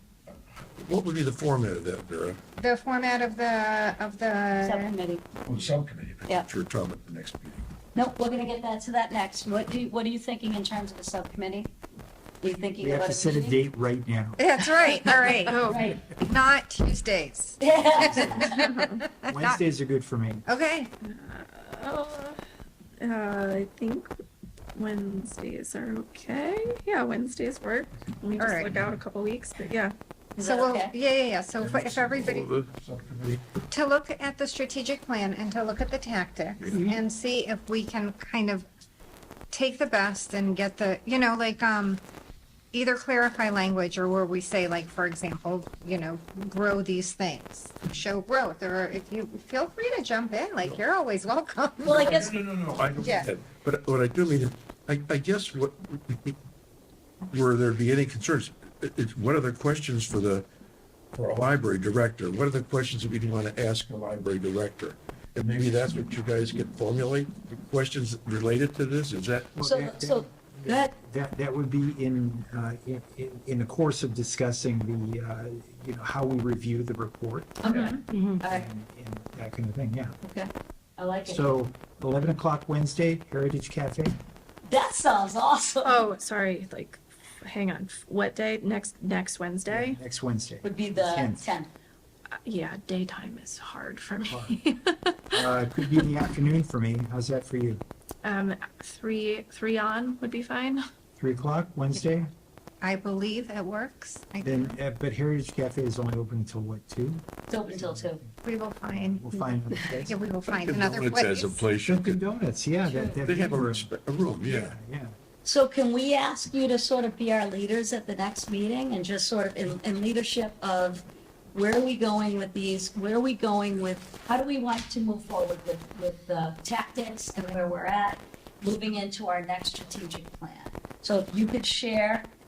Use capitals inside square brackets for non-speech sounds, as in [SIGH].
What would be the format of that, Vera? The format of the, of the, Subcommittee. On the subcommittee, but Yeah. you're talking about the next meeting. Nope, we're gonna get that to that next. What do, you- what are you thinking in terms of a subcommittee? Are you thinking We have about to a set a meeting? date right now. that's right, all [LAUGHS] right. Oh, [LAUGHS] Right. Not Tuesdays. Wednesdays are good for me. Okay, Uh, I think Wednesdays are okay. Yeah, Wednesdays work. Let me All just right. look out a couple weeks, but yeah. Is so that we'll, yeah, okay? yeah, yeah. So if- if everybody, Well, the subcommittee, to look at the strategic plan and to look at the tactics Mm-hmm. and see if we can kind of take the best and get the, you know, like, um, either clarify language or where we say like, for example, you know, grow these things, show growth, or if you, feel free to jump in, like, you're always welcome. Well, I guess, No, no, no, no, I don't mean Yeah. that. But what I do mean, is, I, I guess what, were there be any concerns? it- It's, what are the questions for the, for a library director? What are the questions that we'd want to ask a library director? And maybe that's what you guys can formulate, questions related to this, is that? Well, so, that- so, go ahead. that- That, that would be in, uh, in, in- in the course of discussing the, uh, you know, how we review the report Mm-hmm. Okay, all right, and, and that kind of thing, yeah. okay. I like it. So eleven o'clock Wednesday, Heritage Cafe. That sounds awesome. Oh, sorry. Like, hang on. What day? Next next Wednesday? Next Wednesday. Would be the 10th. tenth. Uh, Yeah, daytime is hard for me. Uh, could be in the afternoon for me. How's that for you? [LAUGHS] um, three three on would be fine. Three o'clock Wednesday? I believe it works. I, Then, uh, but Heritage Cafe is only open until what, two? It's open till two. we will find, We'll find another [LAUGHS] place. yeah, we will find another place. place. you Dunkin' could- Donuts, yeah, that, that. They have a room. resp- a room, yeah. Yeah. So can we ask you to sort of be our leaders at the next meeting and just sort of in, in leadership of where are we going with these? Where are we going with, how do we want to move forward with, with the tactics and where we're at moving into our next strategic plan? So if you could share,